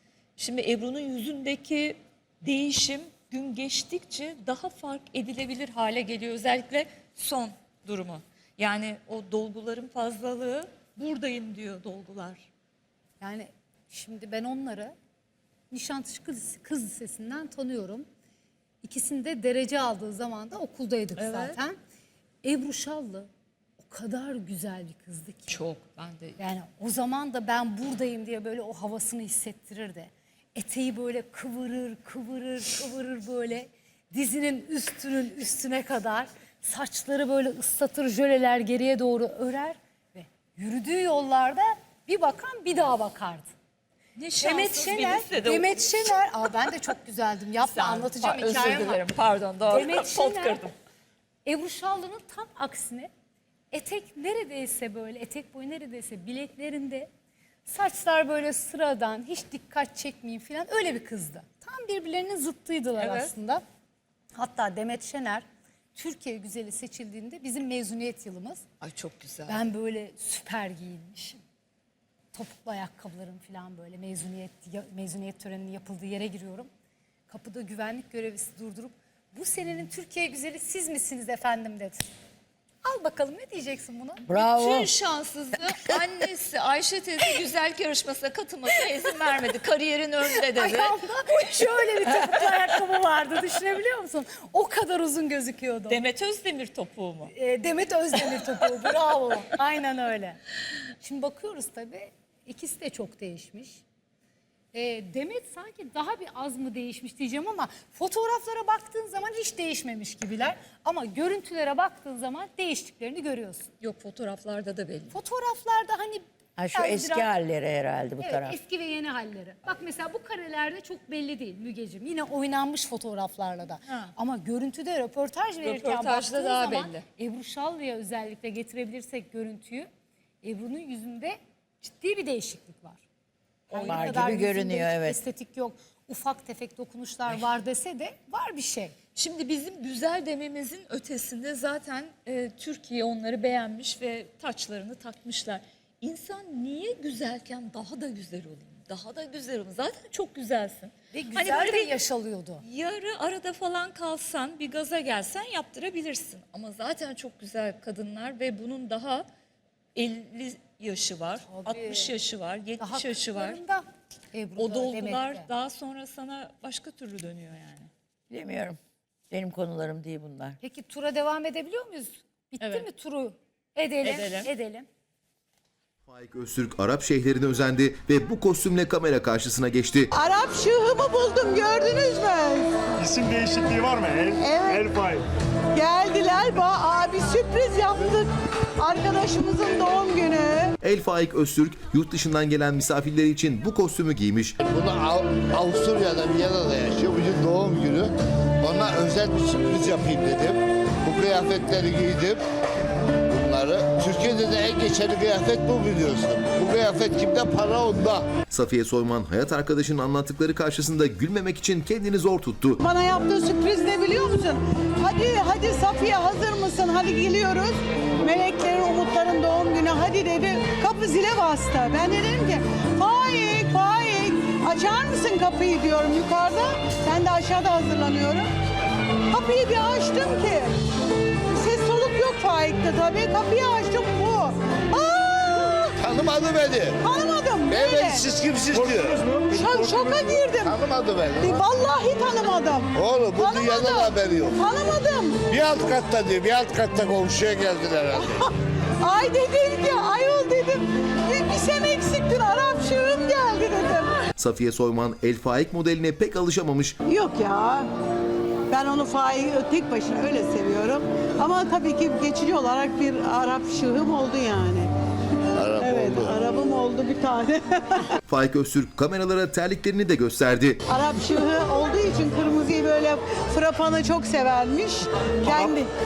Şimdi Ebru'nun yüzündeki değişim gün geçtikçe daha fark edilebilir hale geliyor. Özellikle son durumu. Yani o dolguların fazlalığı buradayım diyor dolgular. Yani şimdi ben onları Nişantaşı Kız, Kız Lisesi'nden tanıyorum. İkisinde derece aldığı zaman da okuldaydık Evet. zaten. Ebru Şallı o kadar güzel bir kızdı ki. Çok ben de Yani o zaman da ben buradayım diye böyle o havasını hissettirirdi. Eteği böyle kıvırır, kıvırır, kıvırır böyle. Dizinin üstünün üstüne kadar. Saçları böyle ıslatır, jöleler geriye doğru örer. Ve yürüdüğü yollarda bir bakan bir daha bakardı. ne Demet şanssız Şener, Demet Şener. Aa ben de çok güzeldim. Yapma anlatacağım hikayem Özür var. dilerim pardon doğru Demet pot Şener, kırdım. Ebru Şallı'nın tam aksine etek neredeyse böyle etek boyu neredeyse bileklerinde saçlar böyle sıradan hiç dikkat çekmeyin falan öyle bir kızdı. Tam birbirlerinin zıttıydılar Evet. aslında. Hatta Demet Şener Türkiye güzeli seçildiğinde bizim mezuniyet yılımız. Ay çok güzel. Ben böyle süper giyinmişim. Topuklu ayakkabılarım falan böyle mezuniyet ya- mezuniyet töreninin yapıldığı yere giriyorum. Kapıda güvenlik görevlisi durdurup bu senenin Türkiye güzeli siz misiniz efendim dedi. Al bakalım ne diyeceksin buna? Bravo. Bütün şanssızlığı annesi Ayşe teyze güzellik yarışmasına katılmasına izin vermedi. Kariyerin önünde dedi. Ayağımda şöyle bir topuklu ayakkabı vardı düşünebiliyor musun? O kadar uzun gözüküyordu. Demet Özdemir topuğu mu? E, Demet Özdemir topuğu bravo. Aynen öyle. Şimdi bakıyoruz tabii ikisi de çok değişmiş. E, Demet sanki daha bir az mı değişmiş diyeceğim ama fotoğraflara baktığın zaman hiç değişmemiş gibiler. Ama görüntülere baktığın zaman değiştiklerini görüyorsun. Yok fotoğraflarda da belli. Fotoğraflarda hani Ha şu biraz eski biraz- halleri herhalde bu Evet, taraf. eski ve yeni halleri. Bak mesela bu karelerde çok belli değil Mügeciğim. Yine oynanmış fotoğraflarla da. Ha. Ama görüntüde röportaj verirken Röportajda baktığın daha zaman belli. Ebru Şallı'ya özellikle getirebilirsek görüntüyü Ebru'nun yüzünde ciddi bir değişiklik var. Her Var kadar gibi görünüyor, evet. Estetik yok. Ufak tefek dokunuşlar var dese de var bir şey. Şimdi bizim güzel dememizin ötesinde zaten e, Türkiye onları beğenmiş ve taçlarını takmışlar. İnsan niye güzelken daha da güzel olayım? Daha da güzel olayım. Zaten çok güzelsin. Ve Hani güzel böyle de yaşalıyordu. yarı arada falan kalsan bir gaza gelsen yaptırabilirsin. Ama zaten çok güzel kadınlar ve bunun daha 50 yaşı var, Tabii. 60 yaşı var, 70 Daha yaşı var. Ebru'da, O dolgular Demet'te. daha sonra sana başka türlü dönüyor yani. Bilemiyorum. Benim konularım değil bunlar. Peki tura devam edebiliyor muyuz? Bitti Evet. mi turu? Edelim. Edelim. Edelim. Faik Öztürk Arap şeyhlerine özendi ve bu kostümle kamera karşısına geçti. Arap şığımı buldum gördünüz mü? İsim değişikliği var mı? El, Evet. El Fay. Geldiler ba abi sürpriz yaptık. Arkadaşımızın doğum günü. El Faik Öztürk yurt dışından gelen misafirleri için bu kostümü giymiş. Bunu Av- Avusturya'da Viyana'da yaşıyor. Bugün doğum günü. Ona özel bir sürpriz yapayım dedim. Bu kıyafetleri giydim. Bunları. Türkiye'de de en geçerli kıyafet bu biliyorsun. Bu kıyafet kimde? Para onda. Safiye Soyman hayat arkadaşının anlattıkları karşısında gülmemek için kendini zor tuttu. Bana yaptığı sürpriz ne biliyor musun? Hadi hadi Safiye hazır mısın? Hadi geliyoruz. Meleklerin, Umutların doğum günü. Hadi dedi. Kapı zile bastı. Ben de dedim ki Faik, Faik açar mısın kapıyı diyorum yukarıda. Ben de aşağıda hazırlanıyorum. Kapıyı bir açtım ki. Ses soluk yok Faik'te tabii. Kapıyı açtım bu. Aa! Tanımadı beni. Tanımadım. Böyle. Beyefendi siz kimsiniz diyor. Şok- şoka girdim. Tanımadı beni. Vallahi tanımadım. Oğlum bu Tanımadım. dünyada da haberi yok. Tanımadım. Bir alt katta diyor. Bir alt katta komşuya geldiler herhalde. Ay dedim ki ayol dedim. Bir, bir sen eksiktin Arap şığım geldi dedim. Safiye Soyman El Faik modeline pek alışamamış. Yok ya. Ben onu Faik'i tek başına öyle seviyorum. Ama tabii ki geçici olarak bir Arap şığım oldu yani. Arap Evet, oldu. Arap'ım oldu bir tane. Faik Öztürk kameralara terliklerini de gösterdi. Arap şığı olduğu için kırmızıyı böyle frapanı çok severmiş. Kendi.